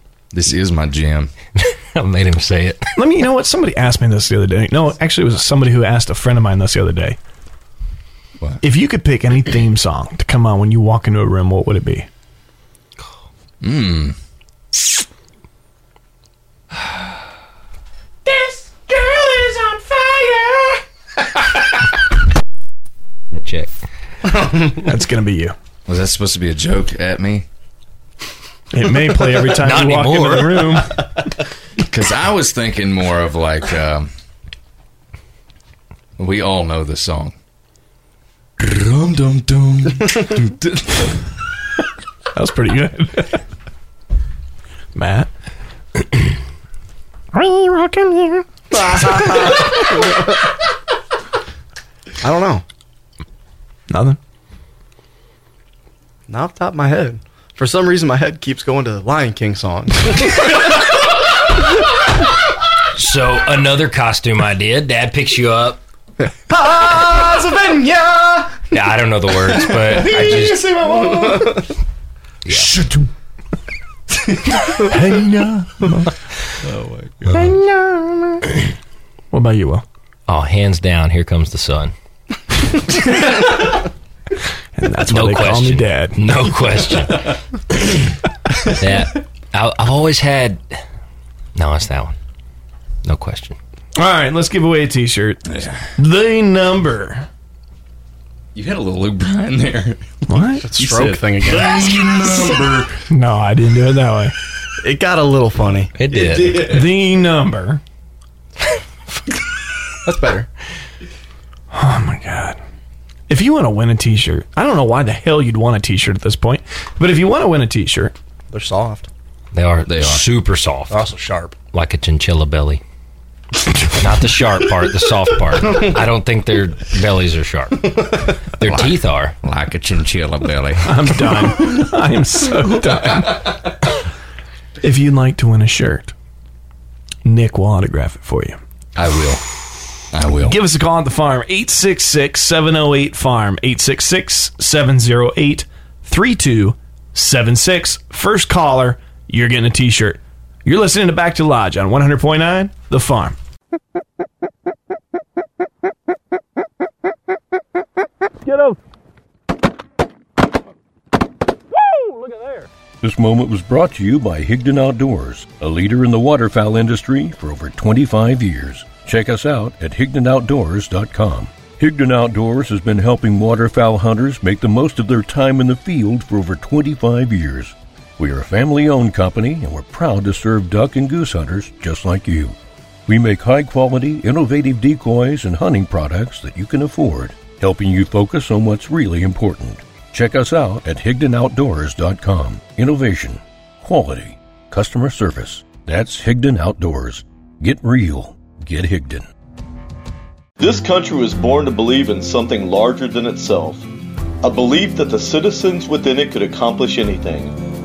This is my jam. I made him say it. Let me. You know what? Somebody asked me this the other day. No, actually, it was somebody who asked a friend of mine this the other day. What? If you could pick any theme song to come on when you walk into a room, what would it be? Hmm. Check. That's gonna be you. Was that supposed to be a joke at me? It may play every time Not you walk anymore. into the room. Because I was thinking more of like, um, we all know the song. Dum dum dum. That was pretty good. Matt. we welcome you. I don't know. Nothing. Not off the top of my head. For some reason, my head keeps going to the Lion King song. So another costume I did. Dad picks you up. Yeah, I don't know the words, but I just Hey, no. Oh my god. What about you, Will? oh, hands down, here comes the sun. And that's No why they call me question. Dad. No question. yeah, I, I've always had. No, it's that one. No question. All right, let's give away a T-shirt. The number. You had a little Luke Bryan there. What? Stroke thing again. No, I didn't do it that way. It got a little funny. It did. the number. That's better. Oh my god. If you want to win a T-shirt, I don't know why the hell you'd want a T-shirt at this point, but if you want to win a T-shirt, They're soft. They are. They are. super soft, Also sharp. like a chinchilla belly. Not the sharp part, the soft part. I don't think their bellies are sharp. Their teeth are. Like a chinchilla belly. I'm done. I am so done. if you'd like to win a shirt, Nick will autograph it for you. I will. I will. Give us a call at the farm, 866 708 Farm, 866 708 3276. First caller, you're getting a t shirt. You're listening to Back to Lodge on 100.9 The Farm. This moment was brought to you by Higdon Outdoors, a leader in the waterfowl industry for over 25 years. Check us out at HigdonOutdoors.com. Higdon Outdoors has been helping waterfowl hunters make the most of their time in the field for over 25 years. We are a family owned company and we're proud to serve duck and goose hunters just like you. We make high quality, innovative decoys and hunting products that you can afford, helping you focus on what's really important. Check us out at HigdonOutdoors.com. Innovation, quality, customer service. That's Higdon Outdoors. Get real. Get Higdon. This country was born to believe in something larger than itself, a belief that the citizens within it could accomplish anything.